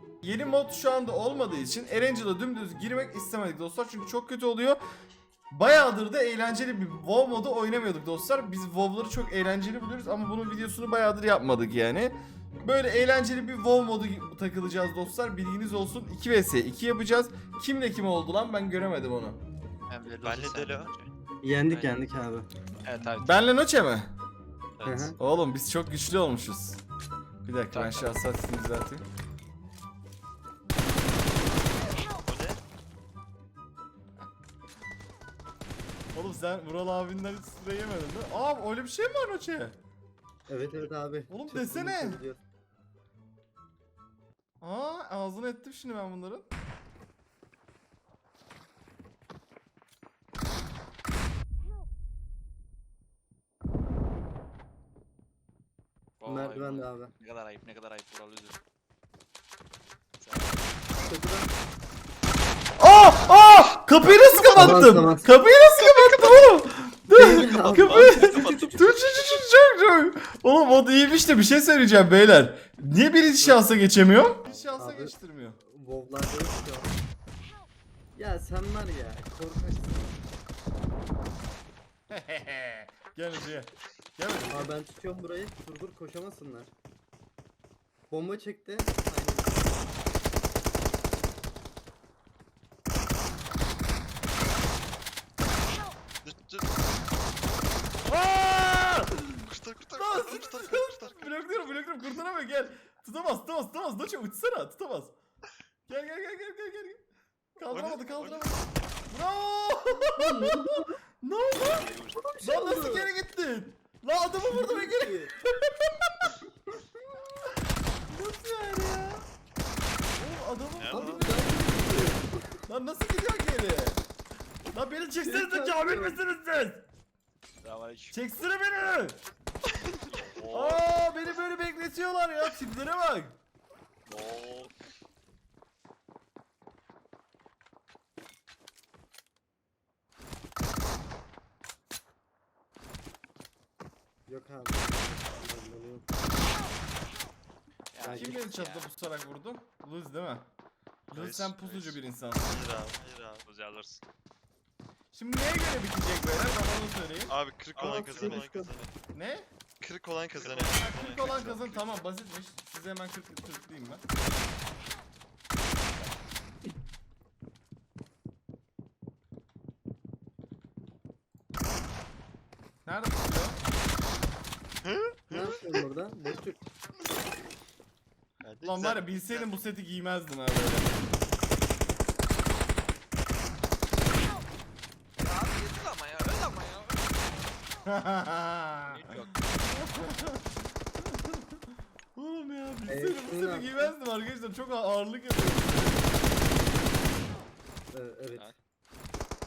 Yeni mod şu anda olmadığı için Erangel'a dümdüz girmek istemedik dostlar çünkü çok kötü oluyor. Bayağıdır da eğlenceli bir WoW modu oynamıyorduk dostlar. Biz WoW'ları çok eğlenceli buluyoruz ama bunun videosunu bayağıdır yapmadık yani. Böyle eğlenceli bir WoW modu takılacağız dostlar. Bilginiz olsun. 2 vs 2 yapacağız. Kimle kim oldu lan ben göremedim onu. Benle Delo. Yendik Aynen. yendik abi. Evet abi. Benle Noche mi? Evet. Oğlum biz çok güçlü olmuşuz. Bir dakika ben şu asasini düzelteyim. Oğlum sen Vural abinden hiç sprey yemedin mi? Aa öyle bir şey mi var Noche? Evet evet abi. Oğlum Çok desene. komik oluyor. Aa ağzını ettim şimdi ben bunların. Vay Merdiven de abi. Ne kadar ayıp ne kadar ayıp Vural. Kötüden Aa! Aa! Kapıyı nasıl tamam. Kapıyı nasıl kapattım oğlum? Kapıyı... Dur dur dur dur dur. Oğlum o değilmiş de bir şey söyleyeceğim beyler. Niye birinci şansa geçemiyor? Bir şansa Abi. geçtirmiyor. WoW'larda yok an. Ya sen var ya korkaksın. Gel buraya. Gel buraya. Abi ben tutuyorum burayı. Dur dur koşamasınlar. Bomba çekti. Aynen. Blokluyorum kurtaramıyor gel. Tutamaz tutamaz tutamaz. Noche uçsana tutamaz. Gel gel gel gel gel gel. Kaldıramadı kaldıramadı. Bravo. ne oldu? Lan nasıl geri gittin? Lan adamı vurdum ve geri. Nasıl yani ya? Oğlum adamı o? bir daha Lan nasıl gidiyor geri? Lan beni çeksenize Geri kamil misiniz siz? Selamünaleyküm. Çeksene beni. Aa beni böyle bekletiyorlar ya tiplere bak. Oo. Yok abi. Ya, Kim beni çatıda pusarak vurdu? Luz değil mi? Luz sen pusucu bir insansın. Hayır abi hayır abi. Buzu alırsın. Şimdi neye göre bitecek beyler? Bana onu söyleyin. Abi 40 olan finish gun. Ne? 40 olan kazanıyor. Ha, 40 olan kazan tamam basitmiş. Size hemen 40 40'layım ben. Nerede tutuyor? Ne yapıyorsun burada? Boşluk. Yani Ulan güzel- var ya bilseydim bu seti giymezdim ha böyle. Abi yeter ama ya öyle ama ya. Yok. Oğlum ya Evet, bilseydim bu yap. giymezdim arkadaşlar çok ağırlık yapıyor. Ee, evet. Ha.